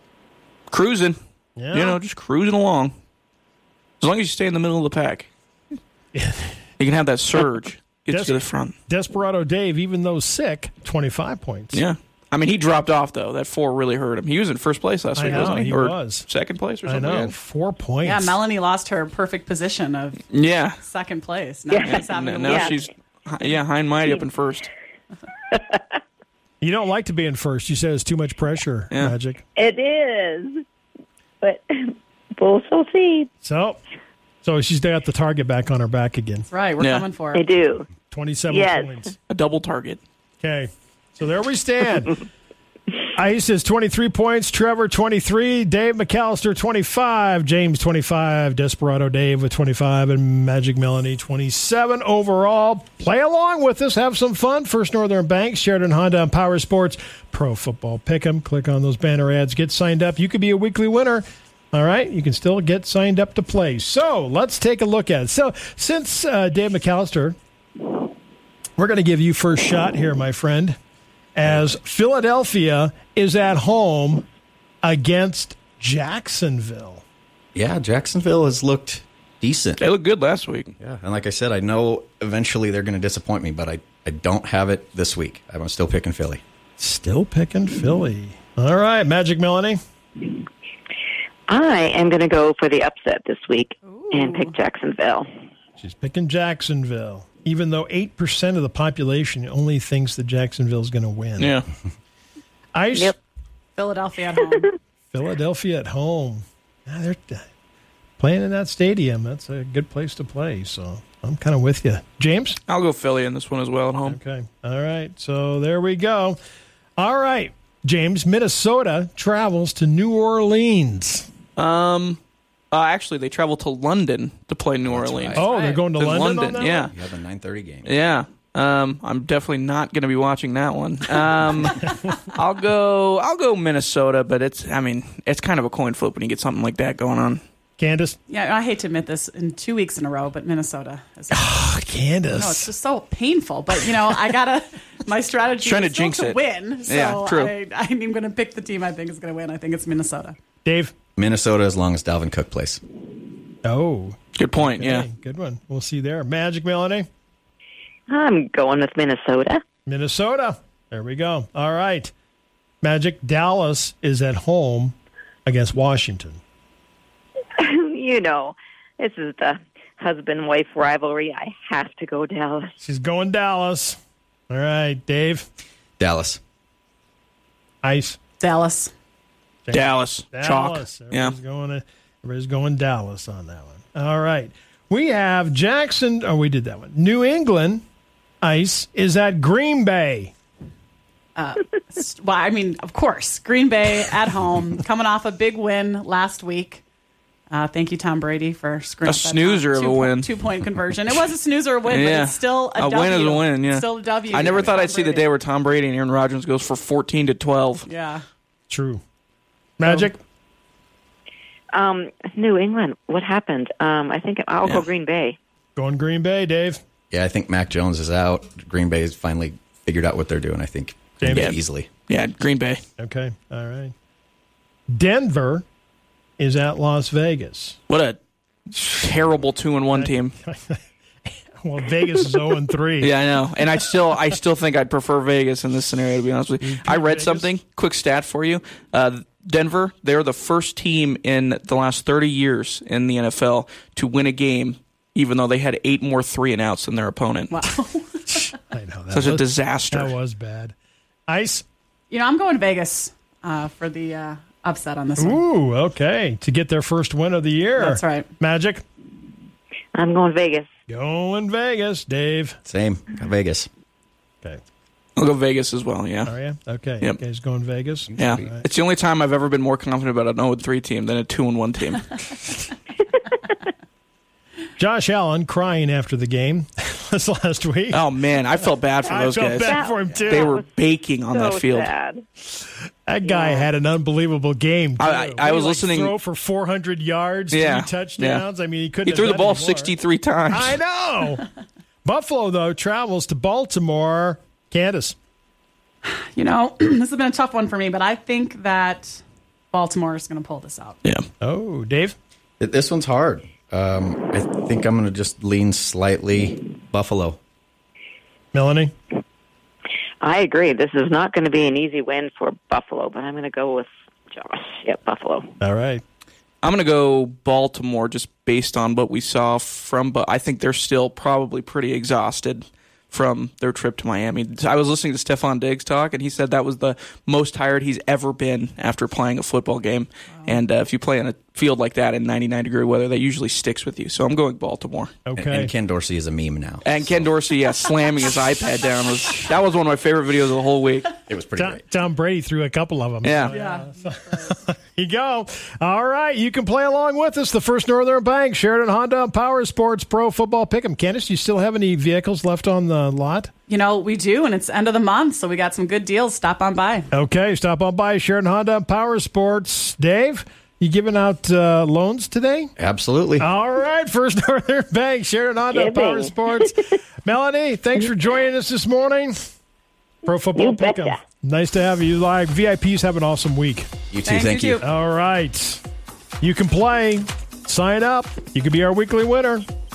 cruising. Yeah. You know, just cruising along. As long as you stay in the middle of the pack, you can have that surge. Get you to the front. Desperado Dave, even though sick, 25 points. Yeah. I mean, he dropped off though. That four really hurt him. He was in first place last I week, know, wasn't he? he or was. second place or I something. know. like that. Four points. Yeah, Melanie lost her perfect position of Yeah. second place. Now Yeah. she's having N- to now look. Yeah. she's hi- yeah high and mighty up in first. You don't like to be in first. You said it's too much pressure, Yeah. Magic. It is, but we'll still see. So, so she's got the target back on her back again. Right, we're Yeah. coming for I it. do. 27 Yes. points. A double target. Okay. So there we stand. Ice is 23 points. Trevor, 23. Dave McAllister, 25. James, 25. Desperado Dave with 25. And Magic Melanie, 27 overall. Play along with us. Have some fun. First Northern Bank, Sheridan Honda, and Power Sports, Pro Football Pick'em. Click on those banner ads. Get signed up. You could be a weekly winner. All right, you can still get signed up to play. So let's take a look at it. So since uh, Dave McAllister we're going to give you first shot here, my friend, as Philadelphia is at home against Jacksonville. Yeah, Jacksonville has looked decent. They looked good last week. Yeah, and like I said, I know eventually they're going to disappoint me, but I, I don't have it this week. I'm still picking Philly. Still picking Philly. All right, Magic Melanie. I am going to go for the upset this week and pick Jacksonville. She's picking Jacksonville, even though 8% of the population only thinks that Jacksonville's going to win. Yeah. Ice, Yep. Philadelphia at home. Philadelphia at home. Ah, they're uh, playing in that stadium. That's a good place to play. So I'm kind of with you. James? I'll go Philly in this one as well at home. Okay. All right. So there we go. All right. James, Minnesota travels to New Orleans. Uh, actually, they travel to London to play New Orleans. oh, right. they're going to In London. London, on that yeah. one? You have a 9:30 game. Yeah. Um, I'm definitely not going to be watching that one. Um, I'll go. I'll go Minnesota, but it's. I mean, it's kind of a coin flip when you get something like that going on. Candace. Yeah, I hate to admit this in two weeks in a row, but Minnesota is Oh, Candace. No, it's just so painful. But you know, I gotta my strategy Trying to is still jinx to it. win. So Yeah, true. I, I'm gonna pick the team I think is gonna win. I think it's Minnesota. Dave. Minnesota, as long as Dalvin Cook plays. Oh, Good point. Yeah. hey, good one. We'll see there. Magic Melanie, I'm going with Minnesota. Minnesota. There we go. All right. Magic Dallas is at home against Washington. you know, this is the husband wife rivalry. I have to go Dallas. She's going Dallas. All right, Dave. Dallas. Ice. Dallas. Dallas. Dallas. Chalk. Yeah. Everybody's going to, everybody's going Dallas on that one. All right. We have Jackson. Oh, we did that one. New England ice is at Green Bay. Well, I mean, of course, Green Bay at home, coming off a big win last week. Uh, thank you, Tom Brady, for screwing A up that snoozer of a win. two point conversion. It was a snoozer of a win, but yeah, it's still a, a win is a W. win. Yeah, still a W. I never for thought Tom I'd see the Brady. day where Tom Brady and Aaron Rodgers goes for fourteen to twelve. Yeah, True. Magic. Um, New England. What happened? Um, I think I'll go Yeah. Green Bay. Going Green Bay, Dave. Yeah, I think Mac Jones is out. Green Bay's finally figured out what they're doing. I think Green James? Bay Yeah. easily. Yeah, Green Bay. Okay. All right. Denver is at Las Vegas. What a terrible two and one team. Well, Vegas is 0 and 3. Yeah, I know. And I still I still think I'd prefer Vegas in this scenario to be honest with you. I read Mm-hmm. Vegas? something, quick stat for you. Uh, Denver, they're the first team in the last 30 years in the NFL to win a game even though they had eight more three and outs than their opponent. wow. I know. That Such a was- disaster. That was bad. Ice. you know, I'm going to Vegas uh, for the uh, upset on this one. Ooh, okay. To get their first win of the year. That's right. Magic. I'm going Vegas. Going Vegas, Dave. Same. Vegas. Okay. I'll go Vegas as well, yeah. Are you? Okay. Yep. You guys going Vegas? Yeah. It's the only time I've ever been more confident about an 0 3 team than a 2 and 1 team. Josh Allen crying after the game this last week. oh, man. I felt bad for I those felt guys. bad That- for him, too. They were baking on so that field. sad. that guy had an unbelievable game. too. I- I- I He, was like, listening- Throw for 400 yards, Yeah, three touchdowns. I mean, he couldn't. He have threw the done ball any more. 63 times. I know. Buffalo though travels to Baltimore. Candace. You know, this has been a tough one for me, but I think that Baltimore is going to pull this out. Yeah. Oh, Dave. Th- This one's hard. Um, I think I'm going to just lean slightly Buffalo. Melanie. I agree. This is not going to be an easy win for Buffalo, but I'm going to go with Josh at Buffalo. All right. I'm going to go Baltimore just based on what we saw from, but I think they're still probably pretty exhausted from their trip to Miami. I was listening to Stefan Diggs talk, and he said that was the most tired he's ever been after playing a football game. And uh, if you play in a field like that in 99 degree weather, that usually sticks with you. So I'm going Baltimore. And- Okay. And Ken Dorsey is a meme now. And Ken Dorsey, yeah, slamming his iPad down was that was one of my favorite videos of the whole week. It was pretty Tom, great. Tom Brady threw a couple of them. Yeah. Yeah. There you go. All right, you can play along with us. The First Northern Bank, Sheridan Honda, and Power Sports Pro Football Pick'em. Candice, do you still have any vehicles left on the lot? You know, we do, and it's end of the month, so we got some good deals. Stop on by. Okay, stop on by Sheridan Honda and Power Sports. Dave, you giving out uh, loans today? Absolutely. All right, First Northern Bank, Sheridan Honda, and Power Giving. Sports. Melanie, thanks for joining us this morning. Pro Football You betcha. Pick'em. Nice to have you live. VIPs have an awesome week. you too. Thanks, Thank you. too. All right. You can play. Sign up. You can be our weekly winner.